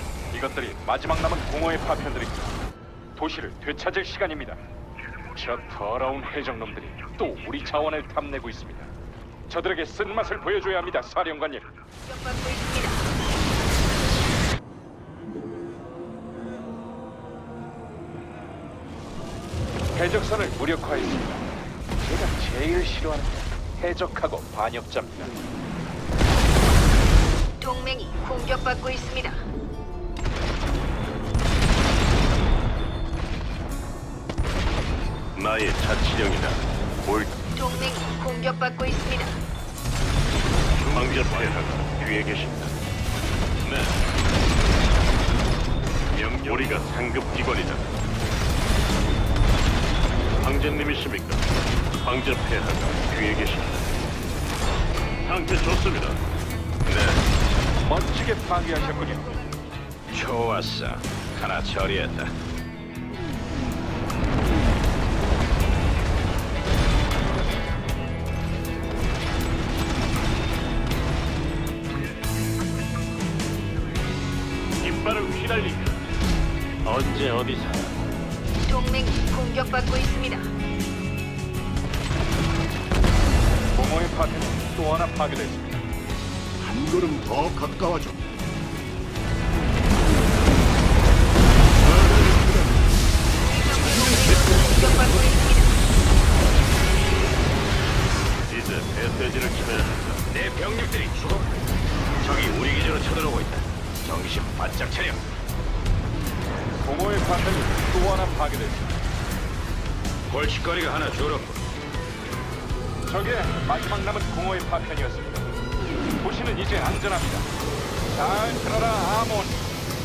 이것들이 마지막 남은 공허의 파편들입니다. 도시를 되찾을 시간입니다. 저 더러운 해적놈들이 또 우리 자원을 탐내고 있습니다. 저들에게 쓴맛을 보여줘야 합니다, 사령관님. 해적선을 무력화했습니다. 제가 제일 싫어하는 게 해적하고 반역자입니다. 동맹이 공격받고 있습니다. 나의 자치령이다. 옳 동맹이 공격받고 있습니다. 황제 폐하가 뒤에 계신다. 네. 우리가 상급 기관이다. 황제님이십니까? 황제 폐하가 뒤에 계신다. 상태 좋습니다. 네. 멋지게 파괴하셨군요. 좋았어. 하나 처리했다. 깃발을 휘날리며 언제 어디서 동맹이 공격받고 있습니다. 공허의 파편이 또 하나 파괴됐습니다. 한 걸음 더 가까워져. 공격받고 있습니다. 이제 메시지를 한다. 내 병력들이 죽어. 적이 우리 기지로 쳐들어오고 있다. 정신 바짝 차려. 파편이 또 하나 파괴됐습니다. 골칫거리가 하나 줄었고. 저게 마지막 남은 공허의 파편이었습니다. 도시는 이제 안전합니다. 잘 들어라 아몬.